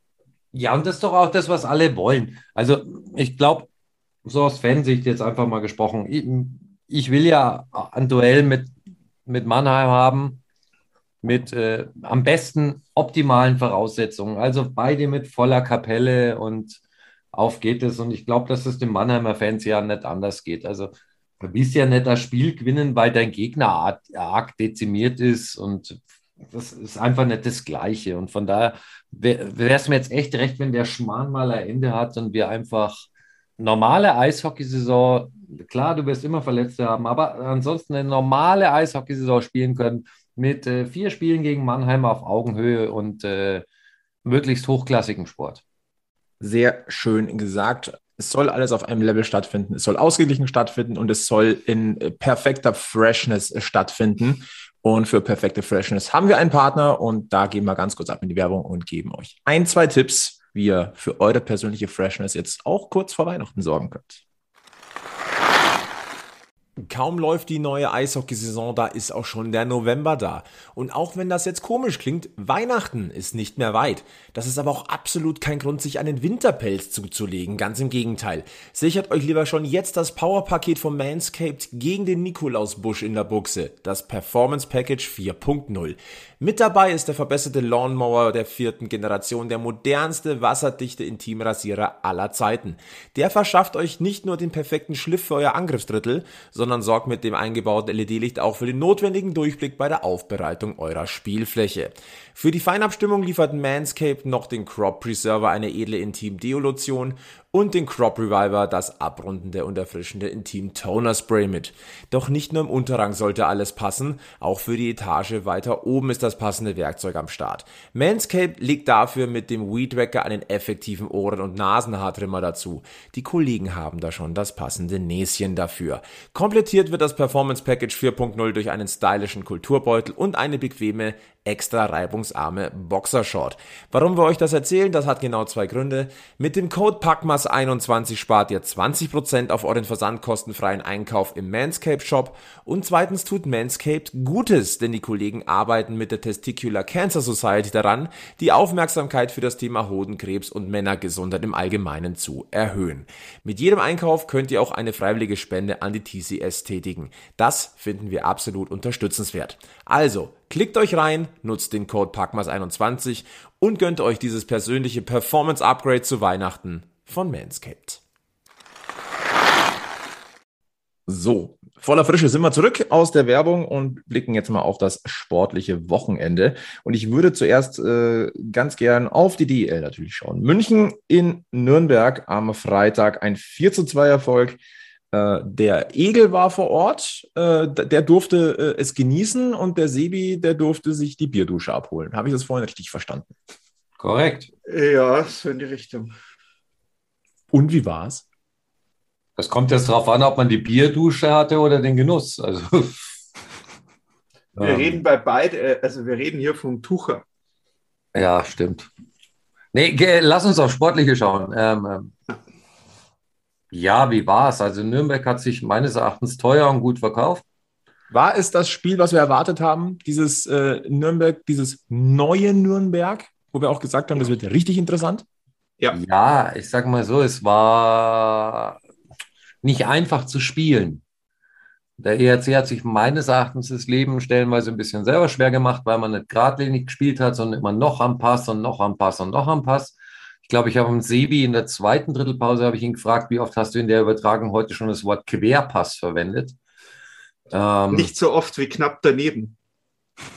Ja, und das ist doch auch das, was alle wollen. Also ich glaube, so aus Fansicht jetzt einfach mal gesprochen, ich, ich will ja ein Duell mit mit Mannheim haben, mit äh, am besten optimalen Voraussetzungen. Also beide mit voller Kapelle und auf geht es. Und ich glaube, dass es den Mannheimer Fans ja nicht anders geht. Also du willst ja nicht das Spiel gewinnen, weil dein Gegner arg, dezimiert ist und das ist einfach nicht das Gleiche. Und von daher wäre es mir jetzt echt recht, wenn der Schmarrn mal ein Ende hat und wir einfach normale Eishockeysaison klar, du wirst immer Verletzte haben, aber ansonsten eine normale Eishockeysaison spielen können mit äh, vier Spielen gegen Mannheim auf Augenhöhe und äh, möglichst hochklassigem Sport. Sehr schön gesagt. Es soll alles auf einem Level stattfinden. Es soll ausgeglichen stattfinden und es soll in äh, perfekter Freshness stattfinden. Und für perfekte Freshness haben wir einen Partner und da gehen wir ganz kurz ab in die Werbung und geben euch ein, zwei Tipps, wie ihr für eure persönliche Freshness jetzt auch kurz vor Weihnachten sorgen könnt. Kaum läuft die neue Eishockeysaison, da ist auch schon der November da. Und auch wenn das jetzt komisch klingt, Weihnachten ist nicht mehr weit. Das ist aber auch absolut kein Grund, sich einen Winterpelz zuzulegen. Ganz im Gegenteil. Sichert euch lieber schon jetzt das Powerpaket von Manscaped gegen den Nikolausbusch in der Buchse. Das Performance Package 4.0. Mit dabei ist der verbesserte Lawnmower der vierten Generation, der modernste wasserdichte Intimrasierer aller Zeiten. Der verschafft euch nicht nur den perfekten Schliff für euer Angriffsdrittel, sondern sorgt mit dem eingebauten LED-Licht auch für den notwendigen Durchblick bei der Aufbereitung eurer Spielfläche. Für die Feinabstimmung liefert Manscaped noch den Crop Preserver, eine edle Intim-Deolution und den Crop Reviver, das abrundende und erfrischende Intim Toner Spray mit. Doch nicht nur im Unterrang sollte alles passen, auch für die Etage weiter oben ist das passende Werkzeug am Start. Manscaped legt dafür mit dem Weed Wacker einen effektiven Ohren- und Nasenhaartrimmer dazu. Die Kollegen haben da schon das passende Näschen dafür. Komplettiert wird das Performance Package 4.0 durch einen stylischen Kulturbeutel und eine bequeme extra reibungsarme Boxershort. Warum wir euch das erzählen, das hat genau zwei Gründe. Mit dem Code PACMAS21 spart ihr 20% auf euren versandkostenfreien Einkauf im Manscaped Shop und zweitens tut Manscaped Gutes, denn die Kollegen arbeiten mit der Testicular Cancer Society daran, die Aufmerksamkeit für das Thema Hodenkrebs und Männergesundheit im Allgemeinen zu erhöhen. Mit jedem Einkauf könnt ihr auch eine freiwillige Spende an die TCS tätigen. Das finden wir absolut unterstützenswert. Also, Klickt euch rein, nutzt den Code PACMAS21 und gönnt euch dieses persönliche Performance Upgrade zu Weihnachten von Manscaped. So, voller Frische sind wir zurück aus der Werbung und blicken jetzt mal auf das sportliche Wochenende. Und ich würde zuerst äh, ganz gern auf die DEL natürlich schauen. München in Nürnberg am Freitag ein 4 zu 2 Erfolg äh, der Egel war vor Ort, äh, der durfte äh, es genießen und der Sebi, der durfte sich die Bierdusche abholen. Habe ich das vorhin richtig verstanden? Korrekt. Ja, so in die Richtung. Und wie war es? Das kommt jetzt darauf an, ob man die Bierdusche hatte oder den Genuss. Also, wir ähm, reden bei beide, also wir reden hier vom Tucher. Ja, stimmt. Nee, lass uns auf Sportliche schauen. Ähm, ähm ja, wie war es? Also Nürnberg hat sich meines Erachtens teuer und gut verkauft. War es das Spiel, was wir erwartet haben? Dieses äh, Nürnberg, dieses neue Nürnberg, wo wir auch gesagt haben, das wird richtig interessant? Ja. Ja, ich sage mal so, es war nicht einfach zu spielen. Der ERC hat sich meines Erachtens das Leben stellenweise ein bisschen selber schwer gemacht, weil man nicht geradlinig gespielt hat, sondern immer noch am Pass und noch am Pass und noch am Pass. Ich glaube, ich habe im Sebi in der zweiten Drittelpause habe ich ihn gefragt, wie oft hast du in der Übertragung heute schon das Wort Querpass verwendet? Ähm, Nicht so oft wie knapp daneben.